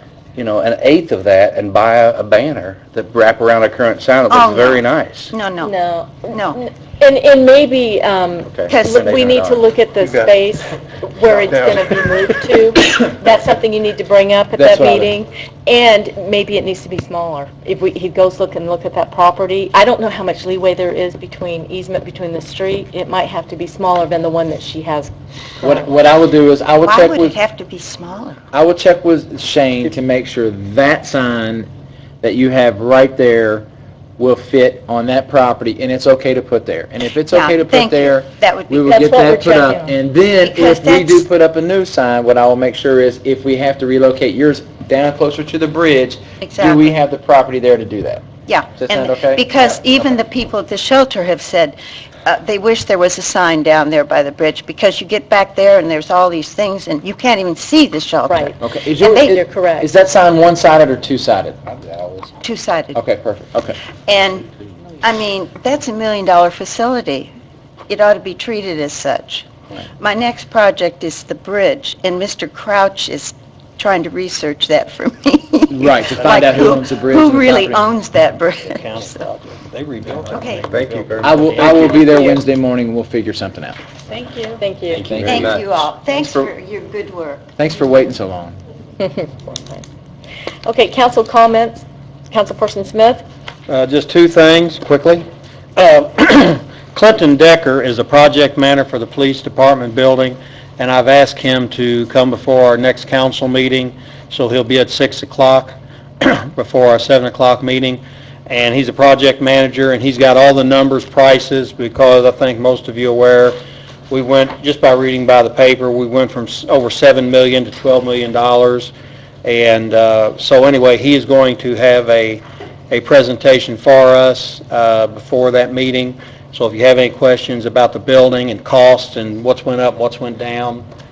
you know, an eighth of that and buy a a banner that wrap around a current sign that Oh, looks no. very nice. No, no, No. no. And, and maybe, um, Okay. Yes. look, we need to look at the You got space where it's going to be moved to. That's something you need to bring up at That's that what I would- meeting. And maybe it needs to be smaller. If we, he goes look and look at that property, I don't know how much leeway there is between easement between the street. It might have to be smaller than the one that she has. What, what I will do is, I will Why check would it with, have to be smaller? I will check with Shane to make sure that sign that you have right there will fit on that property, and it's okay to put there. And if it's Yeah, okay to put thank you. there, That would we be, will That's get what that we're put up. checking. And then, Because if we do that's- put up a new sign, what I will make sure is, if we have to relocate yours down closer to the bridge, do Exactly. we have the property there to do that? yeah. Does that and- sound okay? Because even the people at the shelter have said, uh, they wish there was a sign down there by the bridge, because you get back there and there's all these things, and you can't even see the shelter. Right. Okay. Is And your- they- is- You're correct. Is that sign one-sided or two-sided? Two-sided. Okay, perfect, okay. And, I mean, that's a million-dollar facility. It ought to be treated as such. My next project is the bridge, and Mr. Crouch is trying to research that for me. Right, to find Like, out who owns the bridge and Who the really property. owns that bridge? Council project. They rebuilt it. Okay. Thank you very much. I will, I will be there Wednesday morning, we'll figure something out. Thank you. Thank you. Thank you. Thank you all. Thanks for- for your good work. Thanks for waiting so long. Okay, council comments. Councilperson Smith? Uh, Just two things, quickly. Uh, Clinton Decker is the project manager for the police department building, and I've asked him to come before our next council meeting, so he'll be at 6 o'clock before our 7 o'clock meeting. And he's a project manager, and he's got all the numbers, prices, because I think most of you are aware, we went, just by reading by the paper, we went from s- over 7 million to 12 million dollars. And uh, so anyway, he is going to have a, a presentation for us uh, before that meeting. So if you have any questions about the building and costs and what's went up, what's went down,